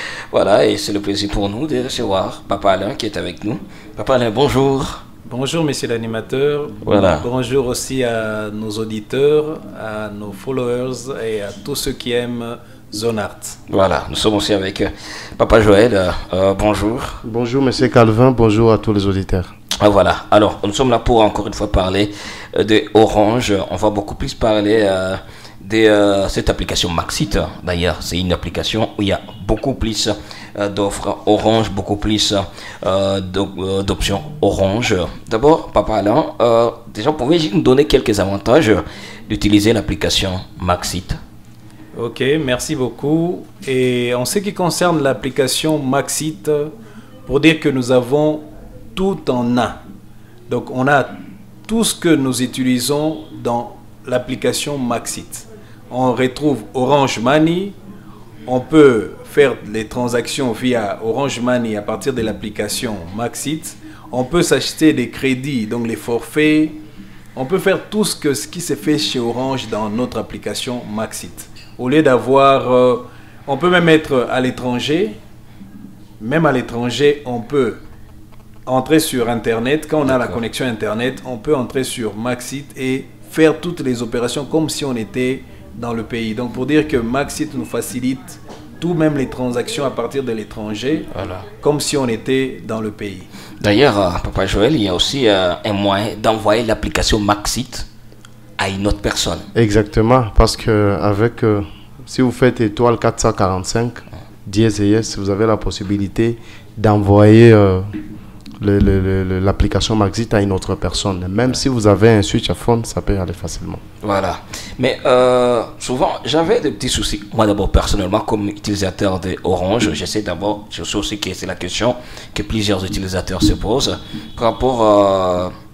Voilà, et c'est le plaisir pour nous de recevoir Papa Alain qui est avec nous. Papa Alain, bonjour. Bonjour, monsieur l'animateur. Voilà. Bonjour aussi à nos auditeurs, à nos followers et à tous ceux qui aiment Zone Art. Voilà, nous sommes aussi avec euh, Papa Joël. bonjour. Bonjour, monsieur Calvin. Bonjour à tous les auditeurs. Ah, voilà, alors nous sommes là pour encore une fois parler euh, de Orange. On va beaucoup plus parler euh, de euh, cette application Maxit. D'ailleurs, c'est une application où il y a beaucoup plus d'offres Orange, beaucoup plus d'options Orange. D'abord, Papa Alain, déjà, pouvez-vous nous donner quelques avantages d'utiliser l'application Maxit? Ok, merci beaucoup. Et en ce qui concerne l'application Maxit, pour dire que nous avons tout en un. Donc on a tout ce que nous utilisons dans l'application Maxit. On retrouve Orange Money, on peut faire les transactions via Orange Money à partir de l'application Maxit. On peut s'acheter des crédits, donc les forfaits. On peut faire tout ce, que, qui se fait chez Orange dans notre application Maxit. Au lieu d'avoir... Euh, on peut même être à l'étranger. Même à l'étranger, on peut entrer sur Internet. Quand on a la connexion Internet, on peut entrer sur Maxit et faire toutes les opérations comme si on était dans le pays. Donc pour dire que Maxit nous facilite tout, même les transactions à partir de l'étranger, comme si on était dans le pays. D'ailleurs, euh, Papa Joël, il y a aussi euh, un moyen d'envoyer l'application Maxit à une autre personne. Exactement, parce que avec, euh, si vous faites étoile 445, dièse et vous avez la possibilité d'envoyer l'application Maxit à une autre personne. Même si vous avez un switch à phone, ça peut aller facilement. Voilà. Mais euh, souvent, j'avais des petits soucis. Moi, d'abord, personnellement, comme utilisateur de Orange, j'essaie d'abord, je sais aussi que c'est la question que plusieurs utilisateurs se posent par rapport euh,